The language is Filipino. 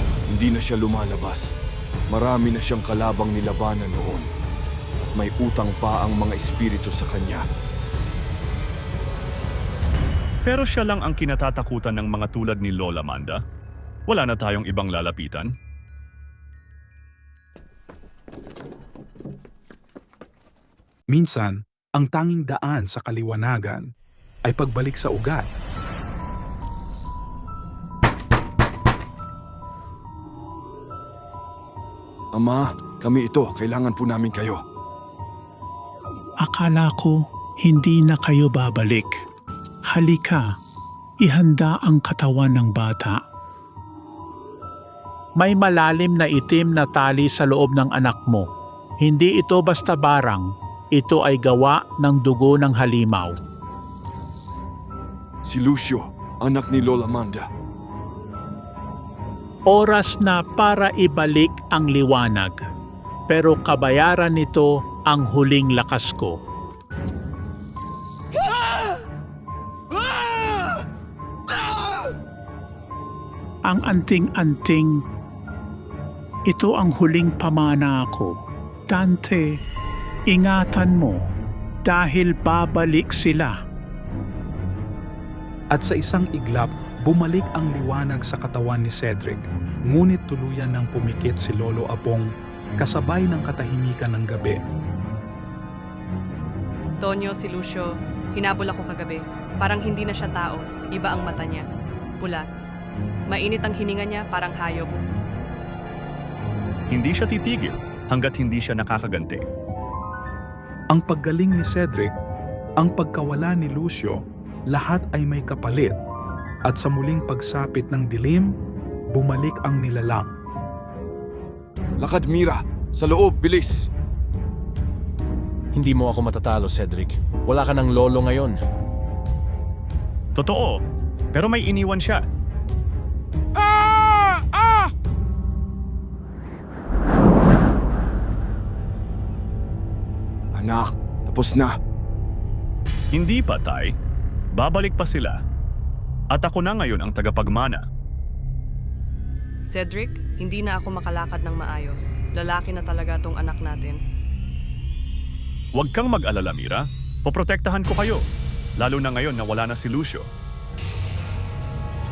Hindi na siya lumalabas. Marami na siyang kalabang nilabanan noon. At may utang pa ang mga espiritu sa kanya. Pero siya lang ang kinatatakutan ng mga tulad ni Lola Manda. Wala na tayong ibang lalapitan. Minsan, ang tanging daan sa kaliwanagan ay pagbalik sa ugat. Ama, kami ito. Kailangan po namin kayo. Akala ko hindi na kayo babalik. Halika, ihanda ang katawan ng bata. May malalim na itim na tali sa loob ng anak mo. Hindi ito basta barang, ito ay gawa ng dugo ng halimaw. Si Lucio, anak ni Lola Manda. Oras na para ibalik ang liwanag, pero kabayaran nito ang huling lakas ko. Ang anting-anting, ito ang huling pamana ko. Dante, ingatan mo dahil babalik sila. At sa isang iglap, bumalik ang liwanag sa katawan ni Cedric. Ngunit tuluyan ng pumikit si Lolo Apong kasabay ng katahimikan ng gabi. Tonyo, si Lucio, hinabol ako kagabi. Parang hindi na siya tao. Iba ang mata niya. Pula. Mainit ang hininga niya, parang hayop. Hindi siya titigil hanggat hindi siya nakakaganti. Ang paggaling ni Cedric, ang pagkawala ni Lucio, lahat ay may kapalit. At sa muling pagsapit ng dilim, bumalik ang nilalang. Lakad Mira! Sa loob, bilis! Hindi mo ako matatalo, Cedric. Wala ka ng lolo ngayon. Totoo, pero may iniwan siya. Anak, tapos na. Hindi pa, Tay. Babalik pa sila. At ako na ngayon ang tagapagmana. Cedric, hindi na ako makalakad ng maayos. Lalaki na talaga tong anak natin. Huwag kang mag-alala, Mira. Poprotektahan ko kayo. Lalo na ngayon na wala na si Lucio.